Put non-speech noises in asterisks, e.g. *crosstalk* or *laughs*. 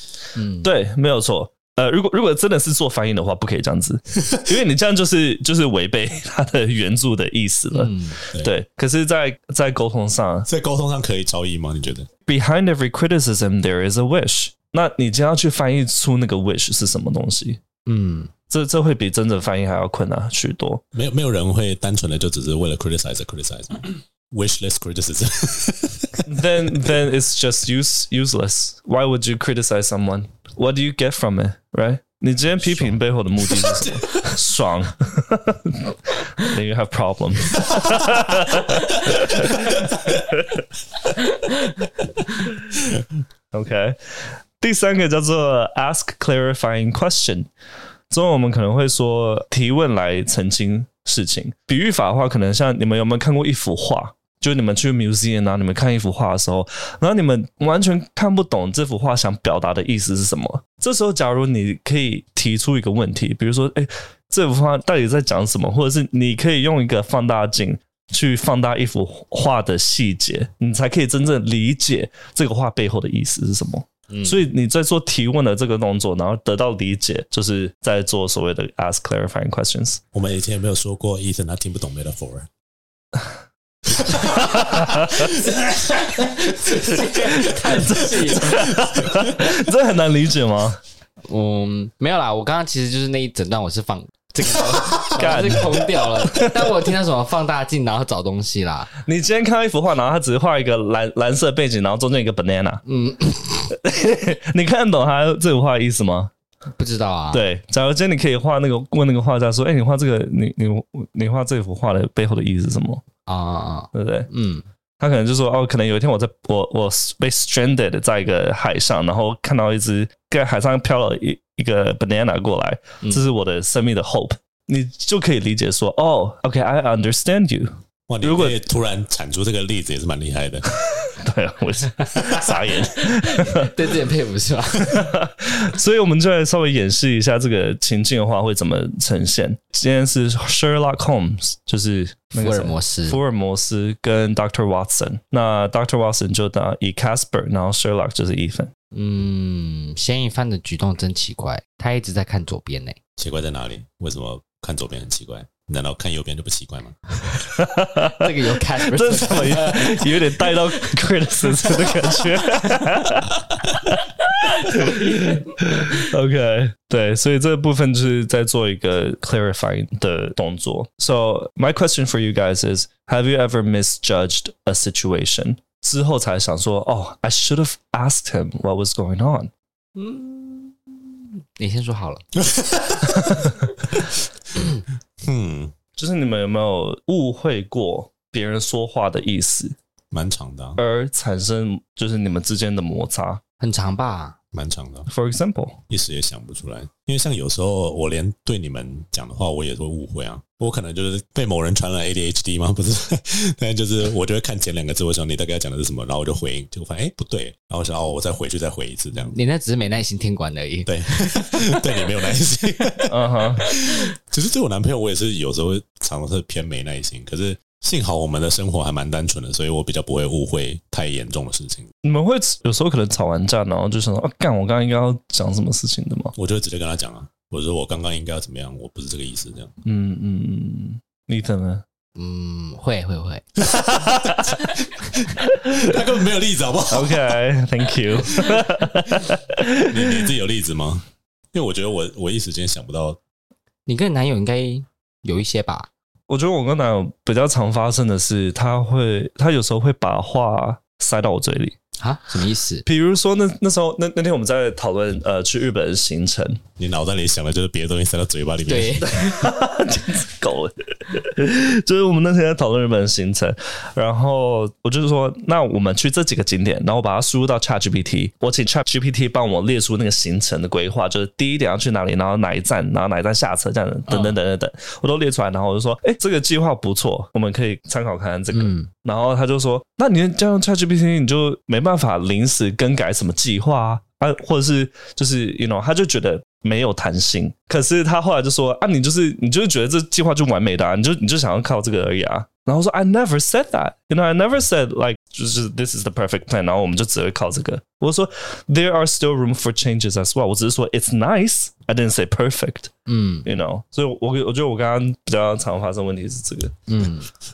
嗯，对，没有错。呃，如果如果真的是做翻译的话，不可以这样子，因为你这样就是就是违背它的原著的意思了。嗯，对，可是在，在沟通上，在沟通上可以超译吗？你觉得？ behind every criticism there is a wish。那你今天要去翻译出那个 wish 是什么东西？嗯，这这会比真的翻译还要困难许多。没有没有人会单纯的就只是为了 criticize而 criticize wishless criticism。 *laughs* then *laughs* then it's just use useless. Why would you criticize someone? What do you get from it? Right? 你今天批评背后的目的是什么？爽。then you have *laughs* problem. ，OK，第三个叫做 ask clarifying question，中文我们可能会说提问来澄清事情。比喻法的话，可能像你们有没有看过一幅画？就你们去 museum 啊，你们看一幅画的时候，然后你们完全看不懂这幅画想表达的意思是什么。这时候，假如你可以提出一个问题，比如说，哎，这幅画到底在讲什么？或者是你可以用一个放大镜去放大一幅画的细节，你才可以真正理解这个画背后的意思是什么。嗯所以你在做提问的这个动作，然后得到理解，就是在做所谓的 ask clarifying questions。 *laughs* 我们以前有没有说过，Ethan 他听不懂 metaphor？看戏。你这很难理解 *laughs* 吗？嗯，没有啦，我刚刚其实就是那一整段我是放这个干我是空掉了， *laughs* 但我有听到什么放大镜，然后找东西啦，你今天看到一幅画，然后它只是画一个蓝蓝色背景，然后中间有一个 banana，嗯， *laughs* 你看得懂它这幅画的意思吗？不知道啊。，对，假如今天你可以画那个问那个画家说，哎、你画这个，你你你画这幅画的背后的意思是什么？啊啊啊，对不对？嗯他可能就说哦，可能有一天我在我我被 stranded 在一个海上，然后看到一只在海上飘了一一个 banana 过来，嗯这是我的生命的 hope。你就可以理解说哦，OK，I、understand you。 *laughs* 哇，你如果可以突然产出这个例子也是蛮厉害的。对，我是傻眼。 *laughs* 对自己的佩服是吧？所以我们就来稍微演示一下这个情境的话会怎么呈现。今天是 Sherlock Holmes，就是那福个尔谁摩斯福，尔摩斯跟 Doctor Watson。那 Doctor Watson 就当以 Casper，然后 Sherlock 就是 Ethan。嗯，嫌疑犯的举动真奇怪，他一直在看左边呢。奇怪在哪里？为什么看左边很奇怪？难道看右边就不奇怪吗？ *laughs* 这个有看，这是怎么有有点带到 criticism 的感觉？ OK，对，所以这部分就是在做一个 clarifying 的动作。So my question for you guys is: Have you ever misjudged a situation? 之后才想说，哦、i should have asked him what was going on。嗯，你先说好了。嗯，就是你们有没有误会过别人说话的意思，蛮长的啊、而产生就是你们之间的摩擦很长吧？蛮长的啊、 ？For example，一时也想不出来。因为像有时候我连对你们讲的话，我也会误会啊。我可能就是被某人传染 ADHD 吗？不是， *laughs* 但就是我就会看前两个字，我想你大概要讲的是什么，然后我就回应，结果发现哎、诶不对，然后我想哦，我再回去再回一次这样。你那只是没耐心听完而已。对， *laughs* 对你没有耐心。 *laughs* 嗯哼，其实对我男朋友，我也是有时候常常是偏没耐心，可是幸好我们的生活还蛮单纯的，所以我比较不会误会太严重的事情。你们会有时候可能吵完架，然后就想说，啊，干，我刚刚应该要讲什么事情的吗？我就会直接跟他讲啊，我说我刚刚应该要怎么样，我不是这个意思，这样 *laughs* 嗯嗯嗯嗯，Nathan 呢？嗯，会会会。他根本没有例子，好不好？ *laughs* OK，Thank、you 你你自己有例子吗？因为我觉得我我一时间想不到，你跟男友应该有一些吧？我觉得我跟男友比较常发生的是，他会他有时候会把话塞到我嘴里。啊，什么意思？比如说那那时候那那天我们在讨论呃去日本的行程，你脑袋里想的就是别的东西塞到嘴巴里面。对，狗， *laughs* 就是我们那天在讨论日本的行程，然后我就是说，那我们去这几个景点，然后我把它输入到 Chat GPT，我请 Chat GPT 帮我列出那个行程的规划，就是第一点要去哪里，然后哪一站，然后哪一站下车，这样子等等等等等，我都列出来，然后我就说，哎、这个计划不错，我们可以参考看看这个。嗯，然后他就说，那你这样 ChatGPT 你就没办法临时更改什么计划啊，啊，或者是就是 you know，他就觉得没有弹性。可是他后来就说啊，你就是你就是觉得这计划就完美的、啊，你就你就想要靠这个而已啊。然后说 I never said that，you know I never said like 就是 this is the perfect plan，然后我们就只会靠这个。我说 There are still room for changes as well，我只是说 it's nice，I didn't say perfect，you 嗯 know。所以我我觉得我刚刚比较常发生问题是这个。嗯，